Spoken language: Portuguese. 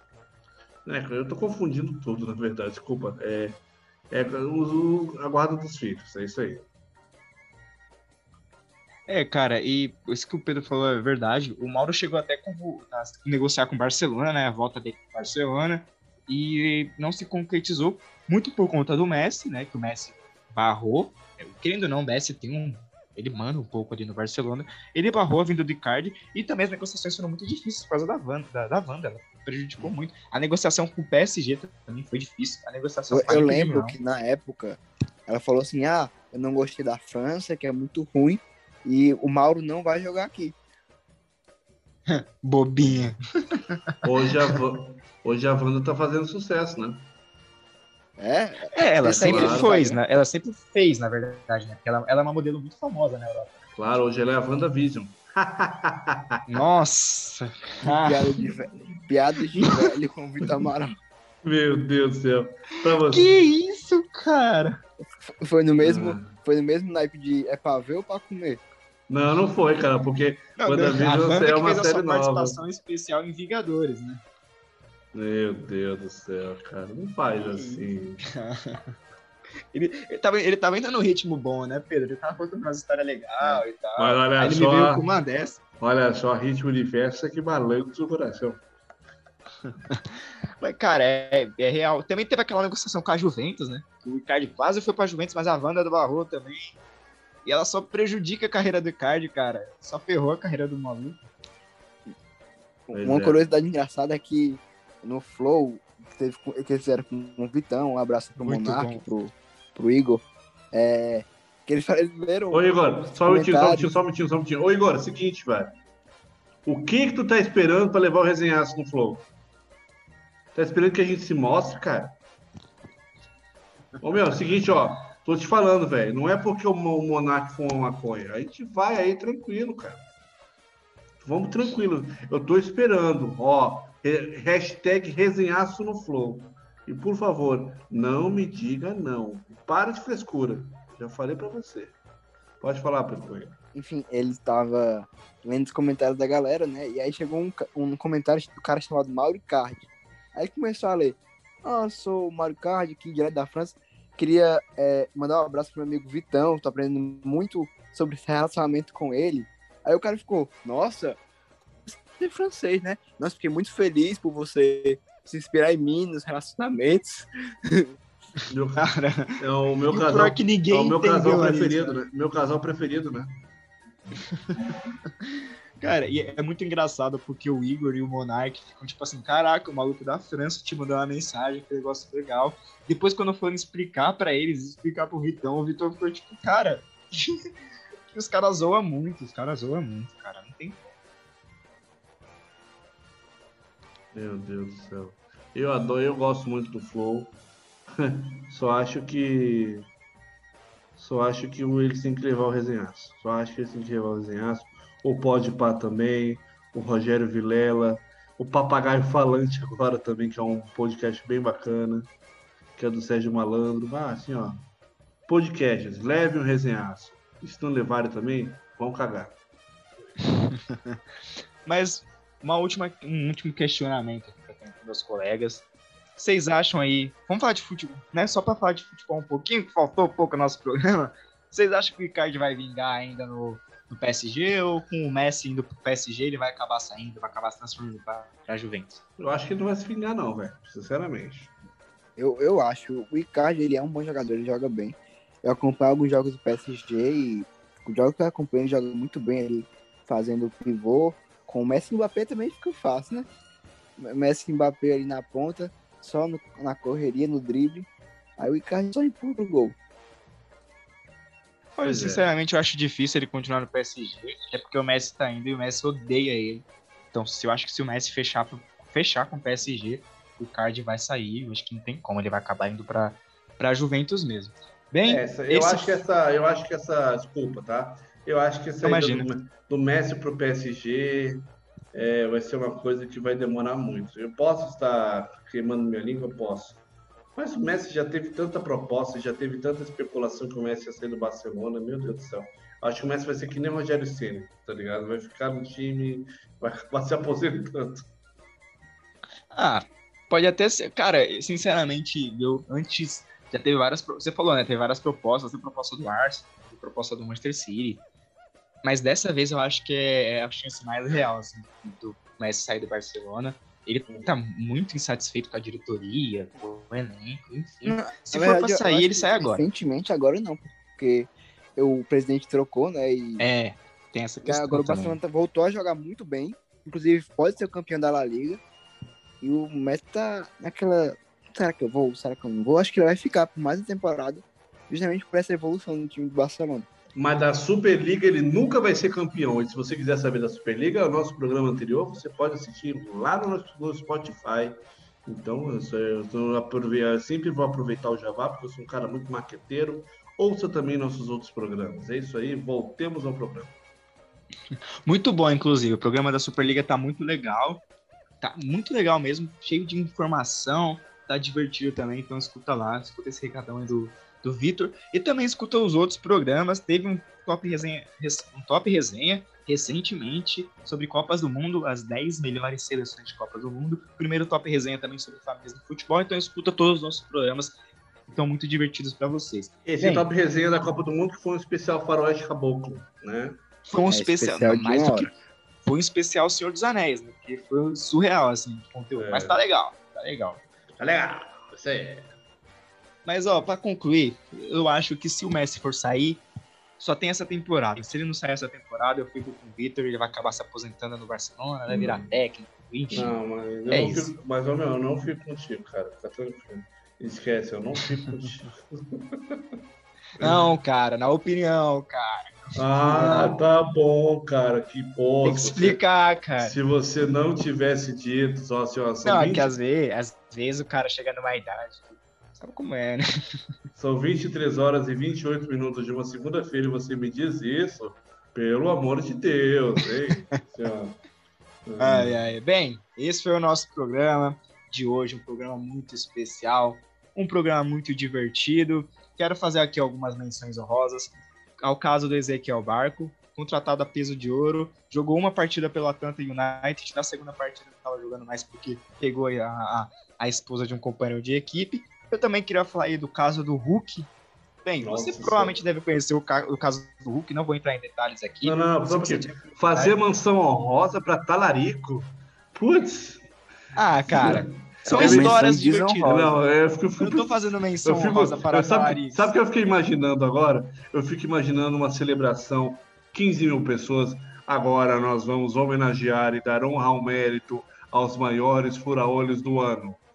É, eu tô confundindo tudo, na verdade, desculpa. É, é o- o- a guarda dos filhos, é isso aí. É, cara, e isso que o Pedro falou é verdade. O Mauro chegou até a negociar com o Barcelona, né? A volta dele com o Barcelona. E não se concretizou muito por conta do Messi, né? Que o Messi barrou. Querendo ou não, o Messi tem um. Ele manda um pouco ali no Barcelona. Ele barrou a vinda do Icardi. E também as negociações foram muito difíceis por causa da Wanda. Da, da Wanda ela prejudicou muito. A negociação com o PSG também foi difícil. A negociação Eu, eu lembro que na época ela falou assim: ah, eu não gostei da França, que é muito ruim. E o Mauro não vai jogar aqui. Bobinha. Hoje a, hoje a Wanda tá fazendo sucesso, né? É, É, ela sempre claro, foi, né? Ela sempre fez, na verdade, né? Porque ela, ela é uma modelo muito famosa na Europa. Claro, hoje ela é a WandaVision. Nossa! Ah, piada de velho, piadas de velho com o Vitor Amaral. Meu Deus do céu. Pra você. que isso, cara? Foi no mesmo, Ah. foi no mesmo naipe de é pra ver ou pra comer? Não, não foi, cara, porque Não, WandaVision a é uma fez a série sua nova. participação especial em Vingadores, né? Meu Deus do céu, cara. Não faz assim. Ele, ele, tava, ele tava ainda no ritmo bom, né, Pedro? Ele tava contando umas histórias legais e tal. Mas olha Aí ele me só, veio com uma dessa. olha só, ritmo de festa que balança o coração. Mas, cara, é, é real. Também teve aquela negociação com a Juventus, né? O Icardi quase foi pra Juventus, mas a Wanda do Barro também E ela só prejudica a carreira do Icardi, cara. Só ferrou a carreira do maluco. Pois Uma é. curiosidade engraçada é que no Flow, que, teve, que eles fizeram com o Vitão, um abraço pro Muito Monark, bom. pro, pro Igor, é, que eles, leram Ô, Igor, só um minutinho, só um minutinho, só um minutinho, só um minutinho. Ô, Igor, é o seguinte, velho. O que que tu tá esperando pra levar o resenhaço no Flow? Tá esperando que a gente se mostre, cara? Ô, meu, é o seguinte, ó. Tô te falando, velho. Não é porque o Mo- o Monark fuma maconha. A gente vai aí tranquilo, cara. Vamos tranquilo. Eu tô esperando, ó. Hashtag resenhaço no Flow. E por favor, não me diga não. Para de frescura. Já falei pra você. Pode falar, Pedro. enfim, ele estava lendo os comentários da galera, né? E aí chegou um, um comentário do cara chamado Mauro Card. Aí começou a ler: Ah, sou o Mauro Card, aqui direto da França. Queria é, mandar um abraço pro meu amigo Vitão, tô aprendendo muito sobre esse relacionamento com ele. Aí o cara ficou: Nossa, você é francês, né? Nossa, fiquei muito feliz por você se inspirar em mim nos relacionamentos. Meu, Cara, é o meu e casal. pior que ninguém É o meu casal ali, preferido, cara. né? Meu casal preferido, né? Cara, e é muito engraçado porque o Igor e o Monark ficam tipo assim, caraca, o maluco da França te mandou uma mensagem, que negócio legal. Depois, quando foram explicar pra eles, explicar pro Vitão, o Vitão ficou tipo, cara, os caras zoam muito, os caras zoam muito, cara, não tem Meu Deus do céu. Eu adoro, eu gosto muito do Flow. Só acho que. Só acho que eles têm que levar o resenhaço. Só acho que eles têm que levar o resenhaço. O Pode Pá também. O Rogério Vilela. O Papagaio Falante agora também, que é um podcast bem bacana. Que é do Sérgio Malandro. Ah, assim, ó. Podcasts, leve um resenhaço. E se não levarem também, vão cagar. Mas uma última, um último questionamento com meus colegas. Vocês acham aí, vamos falar de futebol, né? Só pra falar de futebol um pouquinho, que faltou pouco no nosso programa. Vocês acham que o Icardi vai vingar ainda no, no PSG ou com o Messi indo pro PSG ele vai acabar saindo, vai acabar se transformando pra, pra Juventus? Eu acho que ele não vai se vingar, não, velho. Sinceramente. Eu, eu acho. O Icardi, ele é um bom jogador, ele joga bem. Eu acompanho alguns jogos do PSG e os jogos que eu acompanho, ele joga muito bem ali, fazendo pivô. Com o Messi e o Mbappé também fica fácil, né? Messi e Mbappé ali na ponta, só no- na correria, no drible. Aí o Icardi só empurra pro gol. Olha, Pois é. sinceramente, eu acho difícil ele continuar no PSG. É porque o Messi tá indo e o Messi odeia ele. Então, se eu acho que se o Messi fechar, fechar com o PSG, o Icardi vai sair. Eu acho que não tem como, ele vai acabar indo pra, pra Juventus mesmo. Bem, Essa, eu, esse- acho que essa, eu acho que essa. Desculpa, tá? Eu acho que essa do, do Messi pro PSG é, vai ser uma coisa que vai demorar muito. Eu posso estar queimando minha língua? Posso. Mas o Messi já teve tanta proposta, já teve tanta especulação que o Messi ia sair do Barcelona, meu Deus do céu. Acho que o Messi vai ser que nem o Rogério Ceni, tá ligado? Vai ficar no time, vai acabar se aposentando. Ah, pode até ser. Cara, sinceramente, eu antes já teve várias. Você falou, né? Teve várias propostas. Teve proposta do Arsenal, teve proposta do Manchester City. Mas dessa vez eu acho que é é a chance mais real, assim, do Messi sair do Barcelona. Ele tá muito insatisfeito com a diretoria, com o elenco, enfim. Se Na for verdade, pra sair, ele sai agora. Recentemente, agora não, porque o presidente trocou, né? E É, tem essa questão. agora o. Barcelona tá- voltou a jogar muito bem. Inclusive, pode ser o campeão da La Liga. E o Messi tá naquela. Será que eu vou? Será que eu não vou? Acho que ele vai ficar por mais uma temporada. Justamente por essa evolução do time do Barcelona. Mas da Superliga ele nunca vai ser campeão. E se você quiser saber da Superliga, o nosso programa anterior, você pode assistir lá no, no Spotify. Então, eu, sou- eu sou- eu sempre vou aproveitar o Jabá, porque eu sou um cara muito maqueteiro. Ouça também nossos outros programas. É isso aí, voltemos ao programa. Muito bom, inclusive. O programa da Superliga tá muito legal. Tá muito legal mesmo, cheio de informação, tá divertido também, então escuta lá, escuta esse recadão aí do, do Vitor. E também escuta os outros programas. Teve um top resenha, res- um top resenha recentemente sobre Copas do Mundo, as 10 melhores seleções de Copas do Mundo. Primeiro top resenha também sobre famílias do futebol, então escuta todos os nossos programas. que Estão muito divertidos para vocês. Esse Bem. top resenha da Copa do Mundo que foi um especial faroeste caboclo, né? Foi um É, especial, especial de mais uma do que foi um especial Senhor dos Anéis, né? Porque foi surreal, assim, de conteúdo. É. Mas tá legal, tá legal. Tá legal. Isso aí. Mas, ó, pra concluir, eu acho que se o Messi for sair, só tem essa temporada. Se ele não sair essa temporada, eu fico com o Vitor, ele vai acabar se aposentando no Barcelona, vai virar técnico, enfim. Não, mas eu É não isso. fico, mas meu, eu não fico contigo, cara. Tá tranquilo. Esquece, eu não fico contigo. Não, cara, na opinião, cara. Ah, tá bom, cara. Que porra. Tem que explicar, cara. Se você não tivesse dito, só assim, ó, são, Não, é 20 que às vezes, às vezes o cara chega numa idade. Sabe como é, né? são 23 horas e 28 minutos de uma segunda-feira e você me diz isso, pelo amor de Deus, hein? Ai, ai. Bem, esse foi o nosso programa de hoje, um programa muito especial, um programa muito divertido. Quero fazer aqui algumas menções honrosas ao caso do Ezequiel Barco, contratado a peso de ouro, jogou uma partida pelo Atlanta United, na segunda partida não estava jogando mais porque pegou a, a, a esposa de um companheiro de equipe. Eu também queria falar aí do caso do Hulk. Bem, Nossa você provavelmente deve conhecer o, ca- o caso do Hulk, não vou entrar em detalhes aqui. Não, não, você porque fazer mansão honrosa pra talarico. Putz. Ah, cara, são É histórias divertidas. Não, eu fico, Eu não tô fazendo menção Eu fico, honrosa para eu- sabe, Talarico. sabe o que eu fiquei imaginando agora? Eu fico imaginando uma celebração, 15 mil pessoas. Agora nós vamos homenagear e dar honra ao mérito aos maiores fura-olhos do ano.